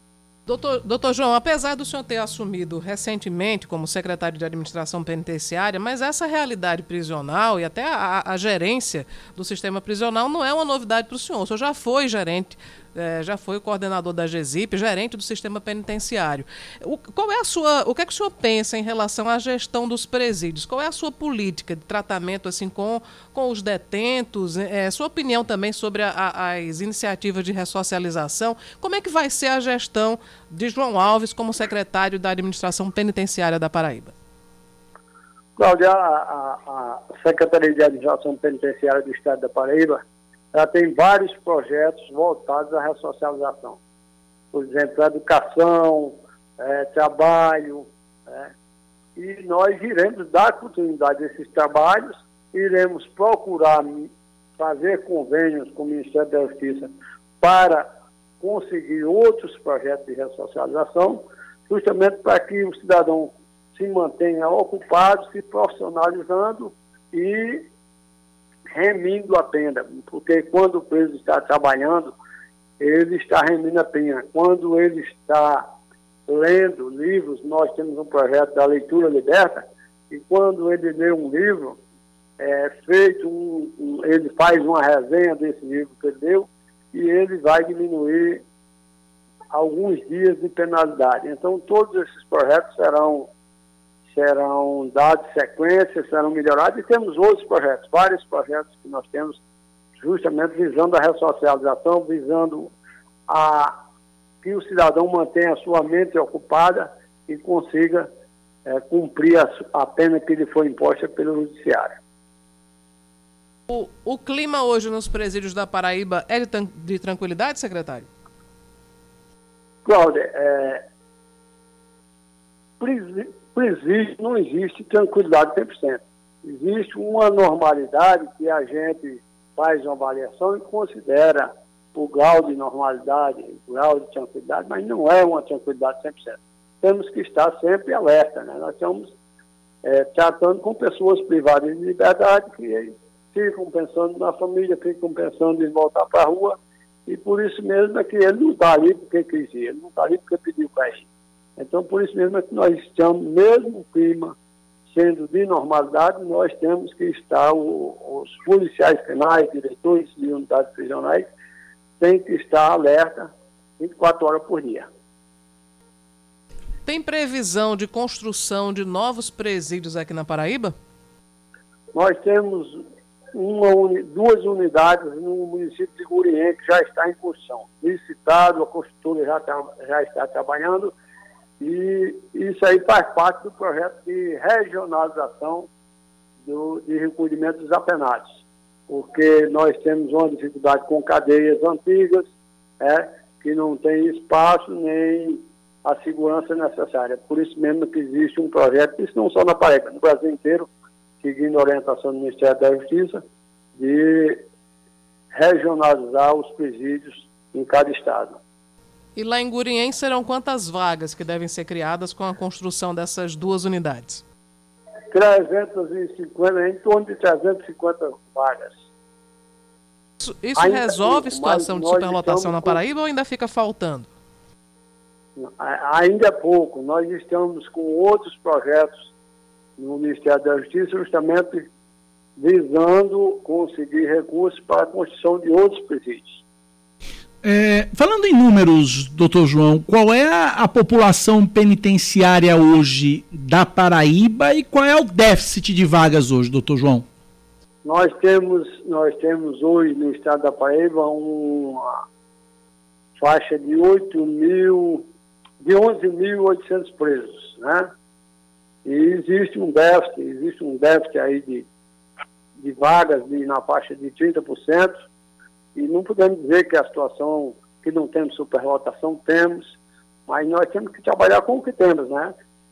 Doutor, doutor João, apesar do senhor ter assumido recentemente como secretário de administração penitenciária, mas essa realidade prisional e até a, a gerência do sistema prisional não é uma novidade para o senhor. O senhor já foi gerente é, já foi o coordenador da GESIP, gerente do sistema penitenciário. O, qual é a sua, o que é que o senhor pensa em relação à gestão dos presídios? Qual é a sua política de tratamento assim com, com os detentos? É, sua opinião também sobre a, a, as iniciativas de ressocialização? Como é que vai ser a gestão de João Alves como secretário da administração penitenciária da Paraíba? Cláudia, a, a Secretaria de Administração Penitenciária do Estado da Paraíba ela tem vários projetos voltados à ressocialização. por exemplo, educação, é, trabalho, né? e nós iremos dar continuidade a esses trabalhos, iremos procurar fazer convênios com o Ministério da Justiça para conseguir outros projetos de ressocialização, justamente para que o cidadão se mantenha ocupado, se profissionalizando e remindo a pena, porque quando o preso está trabalhando, ele está remindo a pena. Quando ele está lendo livros, nós temos um projeto da leitura liberta, e quando ele lê um livro, é feito um, um, ele faz uma resenha desse livro que ele leu, e ele vai diminuir alguns dias de penalidade. Então, todos esses projetos serão, serão dados sequência, serão melhorados, e temos outros projetos, vários projetos que nós temos, justamente visando a ressocialização, visando a, que o cidadão mantenha a sua mente ocupada e consiga é, cumprir a, a pena que lhe foi imposta pelo Judiciário. O, o clima hoje nos presídios da Paraíba é de, de tranquilidade, secretário? Cláudia, é, presídio não existe tranquilidade 100%. Existe uma normalidade que a gente faz uma avaliação e considera o grau de normalidade, o grau de tranquilidade, mas não é uma tranquilidade 100%. Temos que estar sempre alerta, né? Nós estamos é, tratando com pessoas privadas de liberdade que ficam pensando na família, ficam pensando em voltar para a rua, e por isso mesmo é que ele não está ali porque quis ir, ele não está ali porque pediu para ir. Então, por isso mesmo é que nós estamos, mesmo o clima sendo de normalidade, nós temos que estar, o, os policiais penais, diretores de unidades prisionais, têm que estar alerta 24 horas por dia. Tem previsão de construção de novos presídios aqui na Paraíba? Nós temos uma, duas unidades no município de Gurien, que já está em construção. Licitado, a construtora já, tá, já está trabalhando, e isso aí faz parte do projeto de regionalização do, de recolhimento dos apenados, porque nós temos uma dificuldade com cadeias antigas, é, que não tem espaço nem a segurança necessária. Por isso mesmo que existe um projeto, isso não só na Paraíba, no Brasil inteiro, seguindo a orientação do Ministério da Justiça, de regionalizar os presídios em cada estado. E lá em Gurien serão quantas vagas que devem ser criadas com a construção dessas duas unidades? 350, em torno de 350 vagas. Isso, isso resolve a situação de superlotação na Paraíba com... ou ainda fica faltando? Ainda é pouco. Nós estamos com outros projetos no Ministério da Justiça, justamente visando conseguir recursos para a construção de outros presídios. É, falando em números, doutor João, qual é a, a, população penitenciária hoje da Paraíba e qual é o déficit de vagas hoje, doutor João? Nós temos, nós temos hoje no estado da Paraíba uma faixa de 8 mil, de 11.800 presos, né? E existe um déficit, existe um déficit aí de, de vagas de, na faixa de 30%, e não podemos dizer que a situação, que não temos superlotação, temos, mas nós temos que trabalhar com o que temos, né?